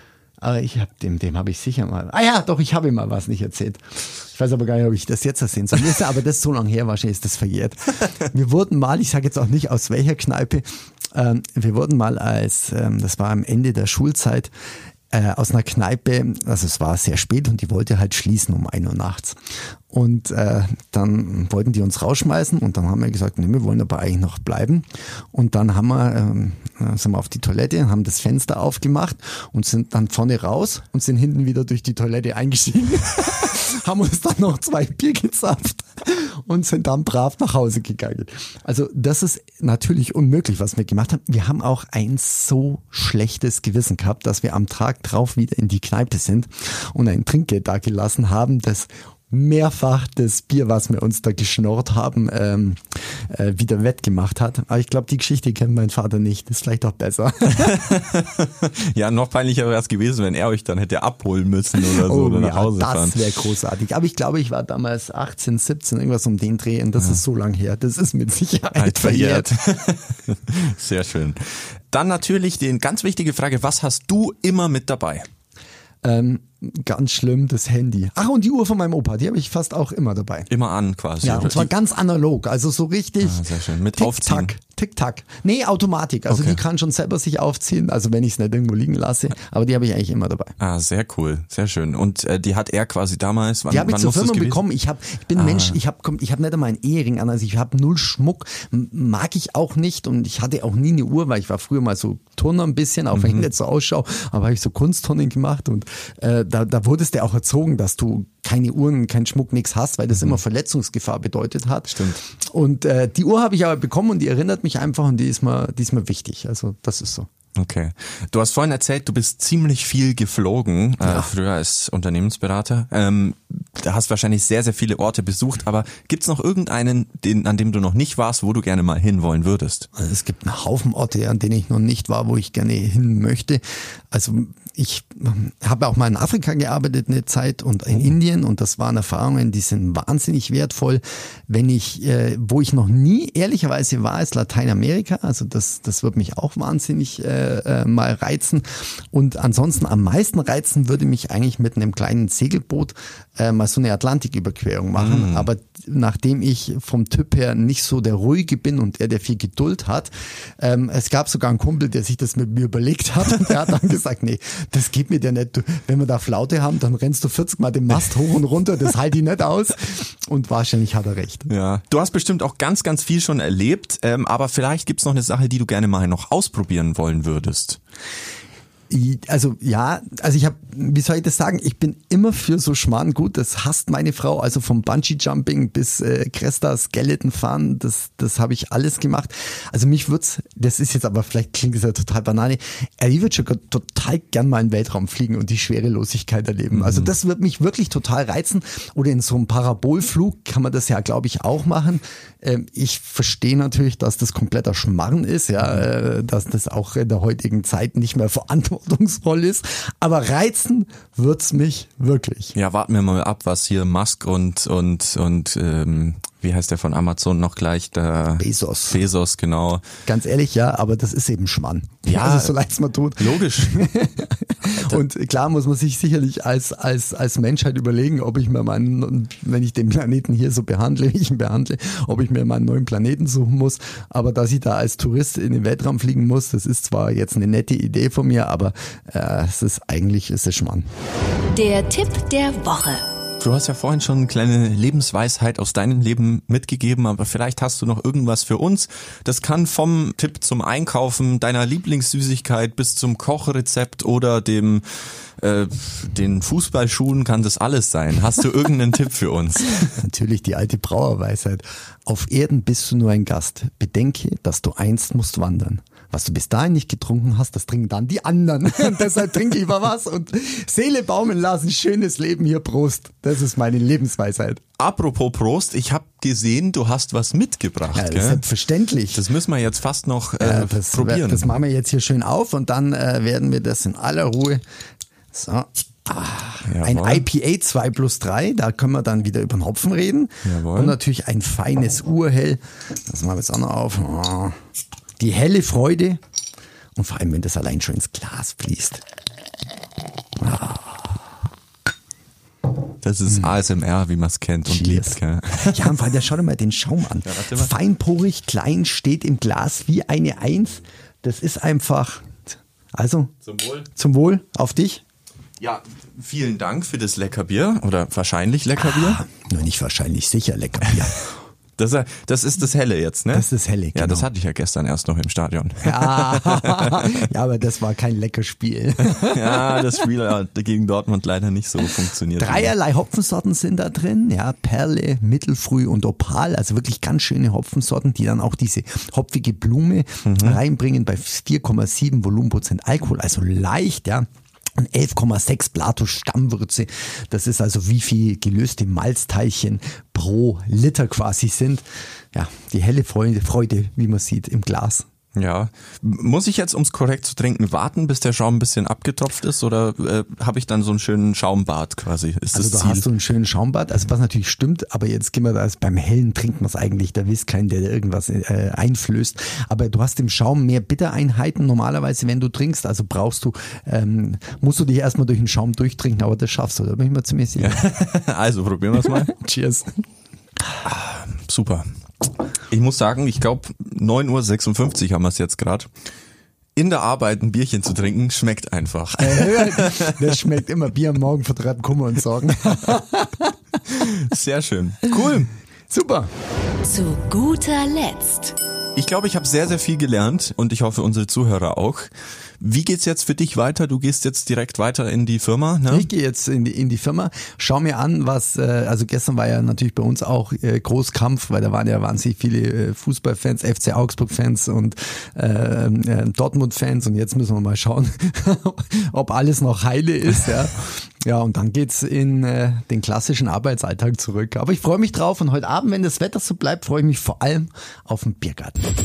aber ich habe dem, dem habe ich sicher mal. Ah ja, doch, ich habe ihm mal was nicht erzählt. Ich weiß aber gar nicht, ob ich das jetzt erzählen soll. aber das ist so lange her, wahrscheinlich ist das verjährt. Wir wurden mal, ich sage jetzt auch nicht aus welcher Kneipe, ähm, wir wurden mal als, ähm, das war am Ende der Schulzeit, äh, aus einer Kneipe, also es war sehr spät und die wollte halt schließen um ein Uhr nachts. Und äh, dann wollten die uns rausschmeißen und dann haben wir gesagt, nee, wir wollen aber eigentlich noch bleiben. Und dann haben wir, ähm, sind wir auf die Toilette, haben das Fenster aufgemacht und sind dann vorne raus und sind hinten wieder durch die Toilette eingestiegen. haben uns dann noch zwei Bier gezapft und sind dann brav nach Hause gegangen. Also das ist natürlich unmöglich, was wir gemacht haben. Wir haben auch ein so schlechtes Gewissen gehabt, dass wir am Tag drauf wieder in die Kneipe sind und ein Trinkgeld da gelassen haben, das mehrfach das Bier, was wir uns da geschnorrt haben, ähm, äh, wieder wettgemacht hat. Aber ich glaube, die Geschichte kennt mein Vater nicht. Das ist vielleicht auch besser. ja, noch peinlicher wäre es gewesen, wenn er euch dann hätte abholen müssen oder so oh, oder nach ja, Hause das fahren. Das wäre großartig. Aber ich glaube, ich war damals 18, 17, irgendwas um den Dreh und das ja. ist so lang her. Das ist mit Sicherheit halt verjährt. Sehr schön. Dann natürlich die ganz wichtige Frage, was hast du immer mit dabei? Ähm, ganz schlimm, das Handy. Ach, und die Uhr von meinem Opa, die habe ich fast auch immer dabei. Immer an quasi. Ja, und zwar ganz analog, also so richtig. Ah, sehr schön. Mit Tick, Aufziehen. Tack, Tick, Tack. Nee, Automatik. Also Okay. die kann schon selber sich aufziehen, also wenn ich es nicht irgendwo liegen lasse. Aber die habe ich eigentlich immer dabei. Ah, sehr cool, sehr schön. Und äh, die hat er quasi damals, wann, Die habe ich zur Firma bekommen. Ich hab, ich bin ein Mensch, ich habe ich hab nicht einmal einen Ehering an, also ich habe null Schmuck, mag ich auch nicht und ich hatte auch nie eine Uhr, weil ich war früher mal so Turner ein bisschen, auch wenn ich nicht so ausschaue, aber habe ich so Kunstturnen gemacht und äh, da, da wurdest du auch erzogen, dass du keine Uhren, keinen Schmuck, nichts hast, weil das immer Verletzungsgefahr bedeutet hat. Stimmt. Und äh, die Uhr habe ich aber bekommen und die erinnert mich einfach und die ist mir, die ist mir wichtig. Also das ist so. Okay. Du hast vorhin erzählt, du bist ziemlich viel geflogen, äh, Ja. früher als Unternehmensberater. Ähm, da hast wahrscheinlich sehr, sehr viele Orte besucht, aber gibt's noch irgendeinen, den, an dem du noch nicht warst, wo du gerne mal hinwollen würdest? Also es gibt einen Haufen Orte, an denen ich noch nicht war, wo ich gerne hin möchte. Also ich ähm, habe auch mal in Afrika gearbeitet eine Zeit und in Indien und das waren Erfahrungen, die sind wahnsinnig wertvoll. Wenn ich, äh, wo ich noch nie ehrlicherweise war, ist Lateinamerika. Also das, das wird mich auch wahnsinnig äh, äh, mal reizen. Und ansonsten am meisten reizen würde mich eigentlich mit einem kleinen Segelboot äh, mal so eine Atlantiküberquerung machen. Aber nachdem ich vom Typ her nicht so der ruhige bin und der, der viel Geduld hat, ähm, es gab sogar einen Kumpel, der sich das mit mir überlegt hat und der hat dann gesagt, nee, das geht mir dir nicht. Du, wenn wir da Flaute haben, dann rennst du 40 Mal den Mast hoch und runter, das halte ich nicht aus. Und wahrscheinlich hat er recht. Ja. Du hast bestimmt auch ganz, ganz viel schon erlebt, ähm, aber vielleicht gibt's noch eine Sache, die du gerne mal noch ausprobieren wollen würdest. Also ja, also ich habe, wie soll ich das sagen? Ich bin immer für so Schmarrn gut. Das hasst meine Frau. Also vom Bungee Jumping bis äh, Cresta Skeleton fahren, das das habe ich alles gemacht. Also mich wird's, das ist jetzt aber vielleicht klingt es ja total banane. äh, Ich würde schon total gern mal in den Weltraum fliegen und die Schwerelosigkeit erleben. Also das wird mich wirklich total reizen. Oder in so einem Parabolflug kann man das ja, glaube ich, auch machen. Ähm, ich verstehe natürlich, dass das kompletter Schmarrn ist, ja, äh, dass das auch in der heutigen Zeit nicht mehr verantwortungsvoll ist. Aber reizen wird's mich wirklich. Ja, warten wir mal ab, was hier Musk und und und ähm, wie heißt der von Amazon noch gleich? Der Bezos. Bezos, genau. Ganz ehrlich, ja, aber das ist eben Schmarrn. Ja. also so leid es mir tut. Logisch. Und klar muss man sich sicherlich als, als, als Menschheit überlegen, ob ich mir meinen, wenn ich den Planeten hier so behandle, wie ich ihn behandle, ob ich mir meinen neuen Planeten suchen muss. Aber dass ich da als Tourist in den Weltraum fliegen muss, das ist zwar jetzt eine nette Idee von mir, aber äh, es ist eigentlich ist es Schmarrn. Der Tipp der Woche. Du hast ja vorhin schon eine kleine Lebensweisheit aus deinem Leben mitgegeben, aber vielleicht hast du noch irgendwas für uns. Das kann vom Tipp zum Einkaufen deiner Lieblingssüßigkeit bis zum Kochrezept oder dem äh, den Fußballschuhen kann das alles sein. Hast du irgendeinen Tipp für uns? Natürlich die alte Brauerweisheit. Auf Erden bist du nur ein Gast. Bedenke, dass du einst musst wandern. Was du bis dahin nicht getrunken hast, das trinken dann die anderen. Und deshalb trinke ich mal was und Seele baumeln lassen, schönes Leben hier, Prost. Das ist meine Lebensweisheit. Apropos Prost, ich habe gesehen, du hast was mitgebracht. Ja, selbstverständlich. Das müssen wir jetzt fast noch äh, Ja, das, probieren. das machen wir jetzt hier schön auf und dann äh, werden wir das in aller Ruhe. So. Ah, ein. IPA 2 plus 3, da können wir dann wieder über den Hopfen reden. Jawohl. Und natürlich ein feines Urhell. Das machen wir jetzt auch noch auf. Ah, Die helle Freude. Und vor allem, wenn das allein schon ins Glas fließt. Das ist ASMR, wie man es kennt und Cheers. liebt. Gell? Ja, und vor allem, schau dir mal den Schaum an. mal. Feinporig, klein, steht im Glas wie eine Eins. Das ist einfach. Also, Zum Wohl. zum Wohl auf dich. Ja, vielen Dank für das Leckerbier oder wahrscheinlich Leckerbier. Nur nicht wahrscheinlich sicher lecker Bier. Das, äh, das ist das Helle jetzt, ne? Das ist das Helle, Ja, das genau. hatte ich ja gestern erst noch im Stadion. ja, ja, aber das war kein lecker Spiel. ja, das Spiel hat gegen Dortmund leider nicht so funktioniert. Dreierlei Hopfensorten sind da drin, ja, Perle, Mittelfrüh und Opal, also wirklich ganz schöne Hopfensorten, die dann auch diese hopfige Blume reinbringen bei 4,7 Volumenprozent Alkohol, also leicht, ja. Und 11,6 Plato Stammwürze. Das ist also wie viel gelöste Malzteilchen pro Liter quasi sind. Ja, die helle Freude, Freude, wie man sieht, im Glas. Ja. Muss ich jetzt, ums korrekt zu trinken, warten, bis der Schaum ein bisschen abgetropft ist oder äh, habe ich dann so einen schönen Schaumbad quasi? Ist Also das da Ziel? hast du einen schönen Schaumbad, also was natürlich stimmt, aber jetzt gehen wir da also beim hellen trinkt man es eigentlich, da wisst kein, der dir irgendwas äh, einflößt. Aber du hast im Schaum mehr Bittereinheiten normalerweise, wenn du trinkst, also brauchst du, ähm, musst du dich erstmal durch den Schaum durchtrinken, aber das schaffst du, da bin ich mir ziemlich sicher. also probieren wir es mal. Cheers. Super. Ich muss sagen, ich glaube 9.56 Uhr haben wir es jetzt gerade. In der Arbeit ein Bierchen zu trinken, schmeckt einfach. Das schmeckt immer Bier am Morgen vertreibt Kummer und Sorgen. Sehr schön. Cool. Super. Zu guter Letzt. Ich glaube, ich habe sehr, sehr viel gelernt und ich hoffe, unsere Zuhörer auch. Wie geht's jetzt für dich weiter? Du gehst jetzt direkt weiter in die Firma, ne? Ich gehe jetzt in die, in die Firma, schau mir an, was, äh, also gestern war ja natürlich bei uns auch äh, Großkampf, weil da waren ja wahnsinnig viele äh, Fußballfans, FC Augsburg-Fans und äh, äh, Dortmund-Fans und jetzt müssen wir mal schauen, ob alles noch heile ist, ja. Ja, und dann geht's in äh, den klassischen Arbeitsalltag zurück. Aber ich freue mich drauf und heute Abend, wenn das Wetter so bleibt, freue ich mich vor allem auf den Biergarten.